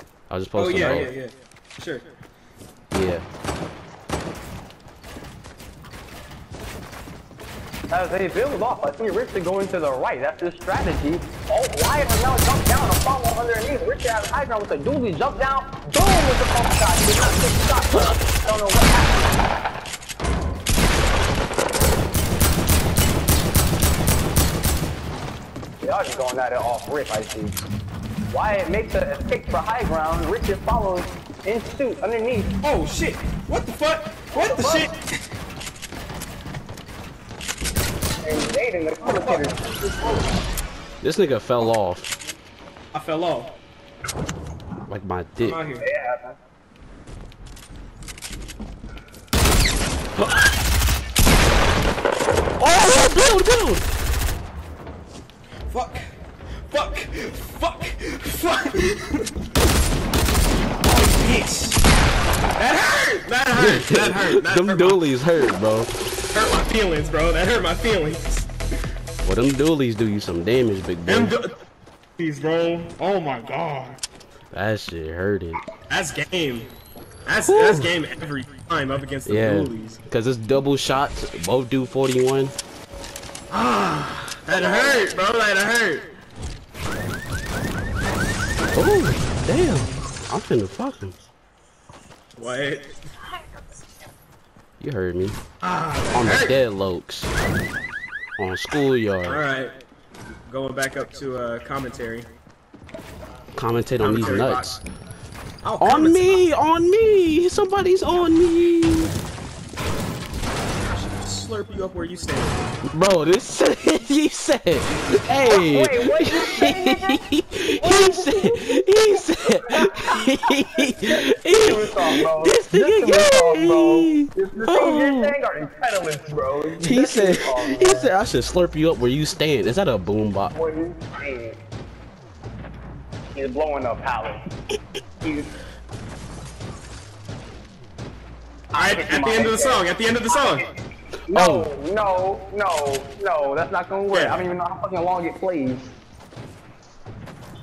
I'll just Oh post yeah, them yeah, both. yeah. Sure. Yeah. As they build off, I see Richard going to the right. That's his strategy. Oh, Wyatt has now jumped down and follow underneath. Richard has high ground with a dually jump down. Boom with the pump shot. He did not the shot. I don't know what happened. Y'all just going at it off rip, I see. Wyatt makes a escape for high ground. Richard follows in suit underneath. Oh shit! What the fuck? What the shit? And Jaden, the commentator, This nigga fell off I fell off. like my dick. I'm out here. yeah, Oh, oh build, build. Fuck. Fuck. Fuck. Fuck. oh, bitch. That hurt. That hurt. That hurt. That Them hurt, hurt, bro. Hurt my feelings, bro. That hurt my feelings. Well, them dualies do you some damage, big Them boy. These bro. Oh my god. That shit hurted. That's game. That's that's game every time up against the Yeah, bullies. because it's double shots. Both do 41. Ah, That hurt, bro. That hurt. Oh, damn. I'm finna fuck him. What? You heard me. Ah, On the dead lokes. On schoolyard. All right. Going back up to uh, commentary. Commentate on these nuts. I'll On me! On me! Somebody's on me! Slurp you up where you stand. Bro, this he said, hey, Wait, what you say, he said, he said, This off, bro. this This nigga is bro. gay. The Oh. you're impediments, bro. He said, is he said, I should slurp you up where you stand. Is that a boombox? What you saying? He's blowing up pallet. He's Alright, at the end of the song, at the end of the song. no, Oh. no, no, no. That's not gonna work. Yeah. I don't even know how fucking long it plays.